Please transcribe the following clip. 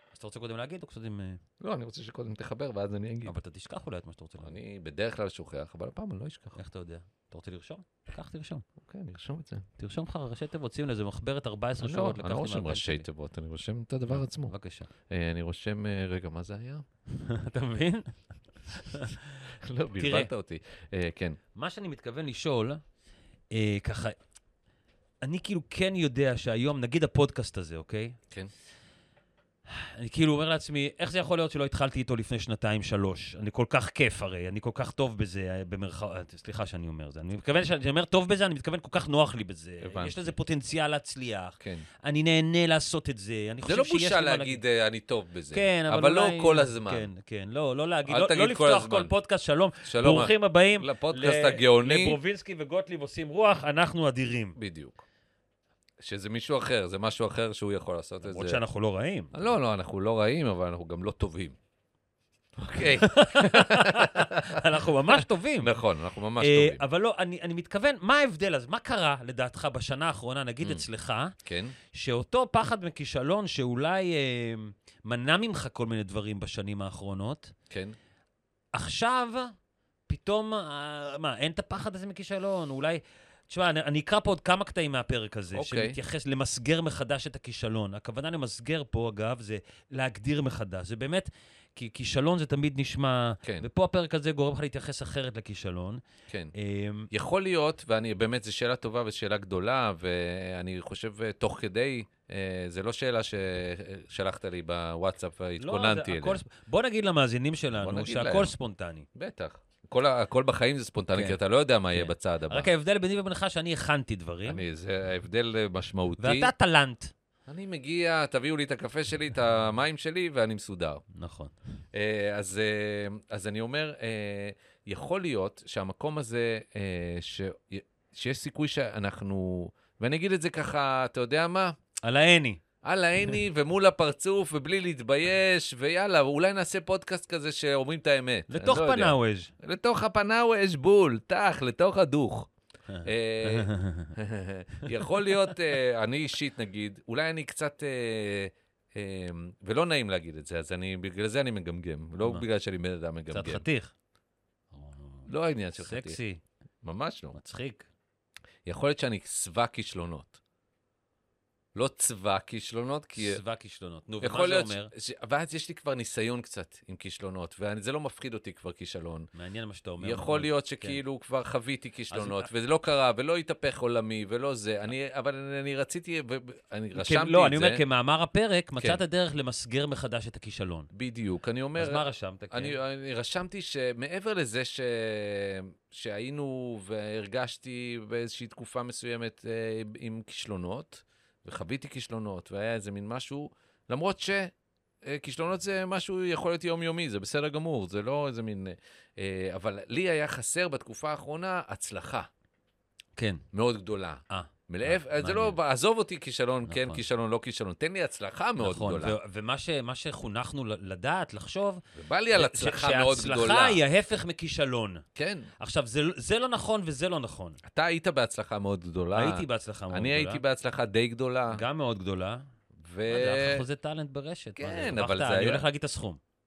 אז אתה רוצה קודם להגיד או קודם... אה, לא, אני רוצה שקודם תחבר ואז אני אגיד. אבל אתה תשכח אולי את מה שאתה רוצה להגיד. אוקיי, אני בדרך כלל שוכח, אבל הפעם אני לא אשכח. איך אתה יודע? אתה רוצה לרשום? קח, תרשום. אוקיי, אני ארשום את זה. תרשום לך ראשי תיבות, שים לזה מחברת 14 אני לא- שורות, אני לקחתי לא רושם מהבן ראשי שלי. תיבות, אני רושם את הדבר עצמו. בבקשה. אה, אני רושם, אה, רגע, מה זה היה? אתה מבין? לא, בלבלת אותי. אה, כן. מה שאני מתכוון לשאול, אה, ככה, אני כאילו כן יודע שהיום, נגיד הפודקאסט הזה, אוקיי? כן. אני כאילו אומר לעצמי, איך זה יכול להיות שלא התחלתי איתו לפני שנתיים-שלוש? אני כל כך כיף הרי, אני כל כך טוב בזה, אה, במרכאות, אה, סליחה שאני אומר זה. אני מתכוון, כשאני אומר טוב בזה, אני מתכוון כל כך נוח לי בזה. הבנתי. יש לזה פוטנציאל להצליח. כן. אני נהנה לעשות את זה, אני זה חושב לא שיש לי מה בושה להגיד. להגיד, אה, אני טוב בזה. כן, אבל, אבל לא אולי- כל הזמן. כן, כן, לא, לא להגיד, אל לא, תגיד לא כל לפתוח כל הזמן. לא פודקאסט, שלום, שלום, ברוכים הבאים. לפודקאסט ל- הגאוני. לברובינסקי וגוטליב עושים רוח, אנחנו אדירים. בדיוק. שזה מישהו אחר, זה משהו אחר שהוא יכול לעשות את זה. למרות שאנחנו לא רעים. לא, לא, אנחנו לא רעים, אבל אנחנו גם לא טובים. אוקיי, אנחנו ממש טובים. נכון, אנחנו ממש אה, טובים. אבל לא, אני, אני מתכוון, מה ההבדל אז? מה קרה, לדעתך, בשנה האחרונה, Mm. נגיד אצלך, כן. שאותו פחד מכישלון שאולי אה, מנע ממך כל מיני דברים בשנים האחרונות, כן. עכשיו פתאום, אה, מה, אין את הפחד הזה מכישלון? אולי... תשמע, אני, אני אקרא פה עוד כמה קטעים מהפרק הזה, אוקיי. שמתייחס למסגר מחדש את הכישלון. הכוונה למסגר פה, אגב, זה להגדיר מחדש. זה באמת, כי כישלון זה תמיד נשמע... כן. ופה הפרק הזה גורם לך להתייחס אחרת לכישלון. כן. אמ, יכול להיות, ואני באמת, זו שאלה טובה ושאלה גדולה, ואני חושב אה, תוך כדי, אה, זה לא שאלה ששלחת לי בוואטסאפ, זה התכוננתי אליה. לא, הכל, ספ- בוא נגיד למאזינים בוא שלנו נגיד שהכל להם. ספונטני. בטח. כל ה- הכל בחיים זה ספונטני, כן. כי אתה לא יודע מה יהיה כן. בצעד הבא. רק ההבדל ביני ובינך שאני הכנתי דברים, אני, זה ההבדל אה, משמעותי. ואתה טלנט. אני מגיע, תביאו לי את הקפה שלי, את המים שלי, ואני מסודר. נכון. אה, אז, אה, אז אני אומר, אה, יכול להיות שהמקום הזה, אה, ש, שיש סיכוי שאנחנו, ואני אגיד את זה ככה, אתה יודע מה? על העני. על העיני ומול הפרצוף ובלי להתבייש, ויאללה, אולי נעשה פודקאסט כזה שאומרים את האמת. אני לתוך לא יודע. פנאווז'. לתוך הפנאוו אש בול, טח, לתוך הדוך. אה, יכול להיות, אה, אני אישית נגיד, אולי אני קצת, אה, אה, ולא נעים להגיד את זה, אז אני, בגלל זה אני מגמגם, לא מה? בגלל שאני בן אדם קצת מגמגם. חתיך. כן. אה, לא העניין של חתיך, סקסי, ממש לא. מצחיק. יכול להיות שאני שבע כישלונות. לא צבע כישלונות, כי... שבע כישלונות. נו, יכול ומה זה להיות, אומר? ש... ש... ואז יש לי כבר ניסיון קצת עם כישלונות, וזה לא מפחיד אותי כבר כישלון. מעניין מה שאתה אומר. יכול להיות כן. שכאילו כבר חוויתי כישלונות, אז- וזה לא קרה, ולא התהפך עולמי, ולא זה. אני, אבל אני רציתי, ו- אני כ- רשמתי לא, את אני זה. אומר, כמאמר הפרק, מצאת דרך למסגר מחדש את הכישלון. בדיוק, אני אומר... אז מה רשמת? כן? אני, אני רשמתי שמעבר לזה ש... שהיינו והרגשתי באיזושהי תקופה מסוימת אה, עם כישלונות, וחוויתי כישלונות, והיה איזה מין משהו, למרות ש... אה, כישלונות זה משהו יכול להיות יומיומי, זה בסדר גמור, זה לא איזה מין... אה, אה, אבל לי היה חסר בתקופה האחרונה הצלחה כן. מאוד גדולה. אה. מלאף, אה, זה לא, מעניין. עזוב אותי כישלון, כן, נכון. כישלון, לא כישלון, תן לי הצלחה מאוד נכון, גדולה. ו- ומה ש- מה שחונכנו ל- לדעת, לחשוב, ובא לי על ש- הצלחה מאוד שההצלחה גדולה. היא ההפך מכישלון. כן, עכשיו, זה- זה לא נכון וזה לא נכון. אתה היית בהצלחה מאוד גדולה. הייתי בהצלחה מאוד אני גדולה. הייתי בהצלחה די גדולה. גם מאוד גדולה. ו... מה זה, היה לך חוזה טאלנט ברשת. מה כן, הרווחת? אבל זה אני היה- הולך להגיד את הסכום.